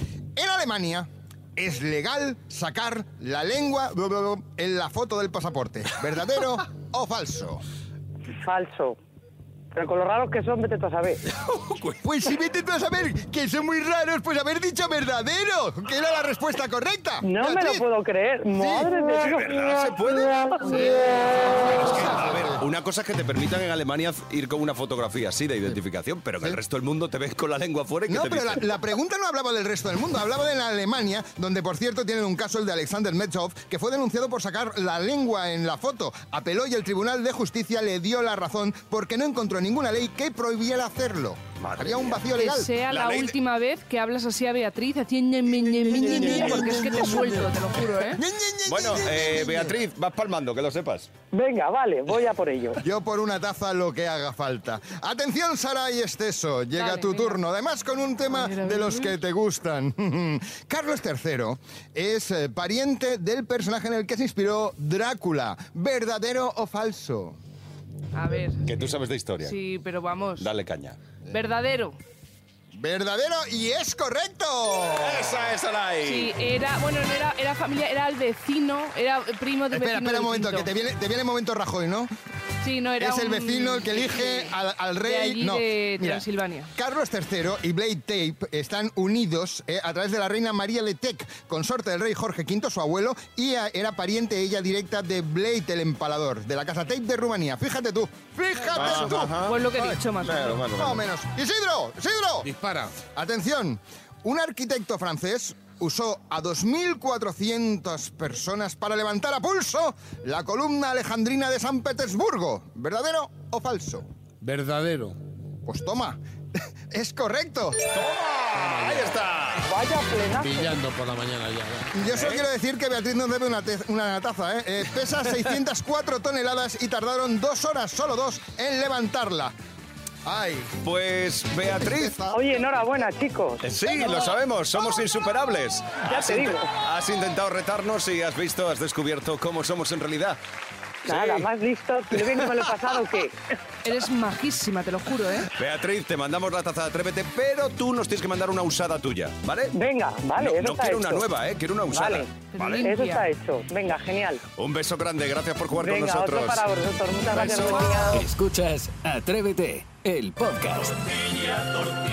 En Alemania es legal sacar la lengua blu, blu, blu, en la foto del pasaporte. ¿Verdadero o falso? Falso. Pero con lo raros que son, vete tú a saber. Pues si vete tú a saber que son muy raros, pues haber dicho verdadero, que era la respuesta correcta. No me lo Beatriz. puedo creer. Madre de Dios. ¿Verdad? ¿Se puede? Es que, a ver, una cosa es que te permitan en Alemania ir con una fotografía así de identificación, pero que el resto del mundo te ves con la lengua fuera y que No, te pero la, dicen, la pregunta no hablaba del resto del mundo, hablaba de la Alemania, donde por cierto tienen un caso el de Alexander Metzov, que fue denunciado por sacar la lengua en la foto. Apeló y el Tribunal de Justicia le dio la razón porque no encontró ninguna ley que prohibiera hacerlo. Madre Había un mía. vacío Que legal. sea La la, ley de- última vez que hablas así a Beatriz, haciendo ñe, ñe, ñe, ñe, ñe, porque es que te suelto, te lo juro, ¿eh? Bueno, eh, Beatriz, vas palmando, que lo sepas. Venga, vale, voy a por ello. Yo por una taza lo que haga falta. Atención, Sara y Esteso, llega Dale, tu venga. turno. Además, con un tema A ver, a de ver. los que te gustan. Carlos III es eh, pariente del personaje en el que se inspiró Drácula. ¿Verdadero o falso? A ver. Que tú sabes de historia. Sí, pero vamos. Dale caña. Verdadero. Verdadero y es correcto. ¡Esa es Arai! Sí, era, bueno, no era, era familia, era el vecino, era primo de Espera, vecino. espera un momento, que distinto. te viene, te viene el momento Rajoy, ¿no? Sí, no, era es el un- vecino el que elige al, al de rey. allí no, de mira, Transilvania. Carlos III y Blade Tape están unidos eh, a través de la reina María Letec, consorte del rey Jorge V, su abuelo, y a- era pariente ella directa de Blade el Empalador, de la casa Tape de Rumanía. Fíjate tú, fíjate Ah, tú. Pues lo que he dicho más. o menos. Más o menos. Isidro, Isidro. Dispara. Atención, un arquitecto francés usó a 2.400 personas para levantar a pulso la columna alejandrina de San Petersburgo. ¿Verdadero o falso? Verdadero. Pues toma, es correcto. ¡Ahí está! Vaya plena. Pillando por la mañana ya. ya. Yo solo quiero decir que Beatriz nos debe una, te- una taza, ¿eh? Eh, Pesa 604 toneladas y tardaron dos horas, solo dos, en levantarla. ¡Ay! Pues Beatriz, tristeza. Oye, enhorabuena, chicos. Eh, Sí, lo sabemos, somos insuperables. Ya has, te digo. has intentado retarnos y has visto, has descubierto cómo somos en realidad. Nada, Sí. más listo. ¿Tú bien que me lo he pasado o qué? Eres majísima, te lo juro, ¿eh? Beatriz, te mandamos la taza de Atrévete, pero tú nos tienes que mandar una usada tuya, ¿vale? Venga, vale, No, eso no está quiero una hecho. nueva, ¿eh? Quiero una usada. Vale. Eso está hecho. Venga, genial. Un beso grande, gracias por jugar Venga, con nosotros. otro para vosotros. Muchas gracias. Beso. Venga. Escuchas Atrévete, el podcast.